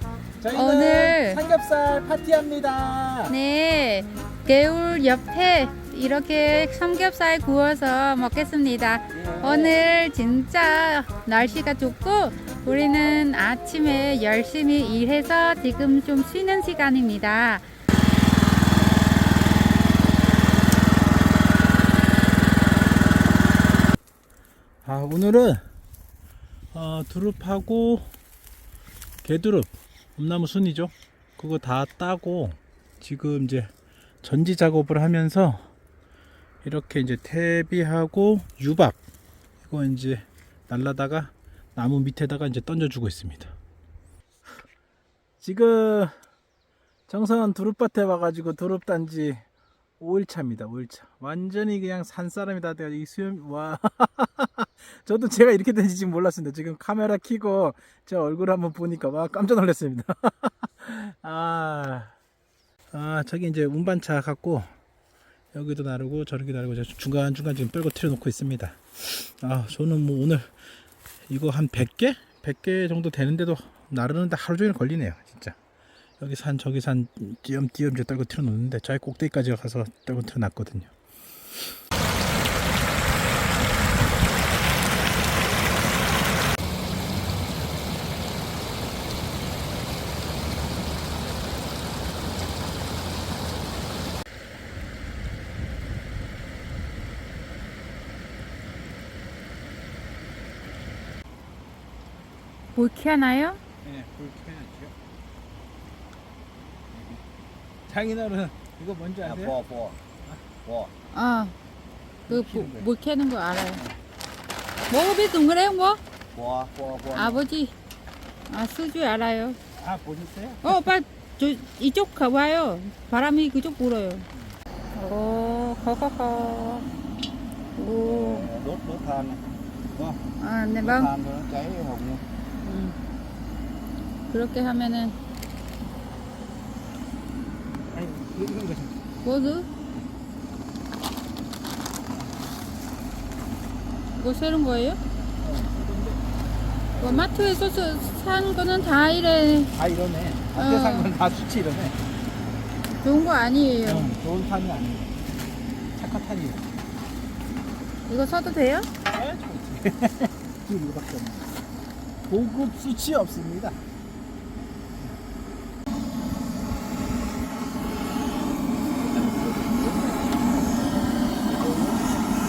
저희는 오늘- 삼겹살 파티합니다. 네, 개울 옆에 이렇게 삼겹살 구워서 먹겠습니다. 오늘 진짜 날씨가 좋고 우리는 아침에 열심히 일해서 지금 좀 쉬는 시간입니다. 아 오늘은 어, 두릅하고 개두릅 엄나무 순이죠. 그거 다 따고 지금 이제 전지 작업을 하면서 이렇게 이제 퇴비하고 유박 이거 이제 날라다가 나무 밑에다가 이제 던져주고 있습니다. 지금 정선 두릅밭에 와가지고 두릅 단지 5일차입니다. 5일차. 완전히 그냥 산 사람이 다 돼가지고 이 수염 와 저도 제가 이렇게 된지 지금 몰랐습니다. 지금 카메라 켜고 제 얼굴 한번 보니까 와 깜짝 놀랐습니다. 아, 아 저기 이제 운반차 갖고 여기도 나르고 저기도 나르고 저 중간 중간 지금 뺄고 틀어놓고 있습니다. 아 저는 뭐 오늘 이거 한 100개? 100개 정도 되는데도 나르는데 하루 종일 걸리네요. 진짜. 여기 산 저기 산 띄엄띄엄 이제 떨고 틀어놓는데 저희 꼭대기까지 가서 떨고 틀어놨거든요. 뭘 키하나요? 네, 불켜야죠. 장인어른 이거 뭔지 아, 아세요? 보, 보. 보. 어, 그. 물 캐는 거 알아요. 뭐 biết dùng cái đấy không bố? 보, 보, 보. 아버지, 아 수주 알아요. 아 보셨어요? 어, 빨리 저 이쪽 가봐요. 바람이 그쪽 불어요. 오, 허허허. 오, đốt đốt than này. Đúng không? 아, 네, Đốt 방. than cho nó cháy hồng luôn. 음. 그렇게 하면은 아니 이런 거 뭐지? 이거 새는 거예요? 뭐 마트에서 사- 산 거는 다 이래 다 이러네. 앞에 어. 산 건 다 수치 이러네. 좋은 거 아니에요. 응, 좋은 탄이 아니에요. 착한 탄이에요. 이거 사도 돼요? 아, 좋지. 지금 이거밖에 없네. 고급 수치 없습니다.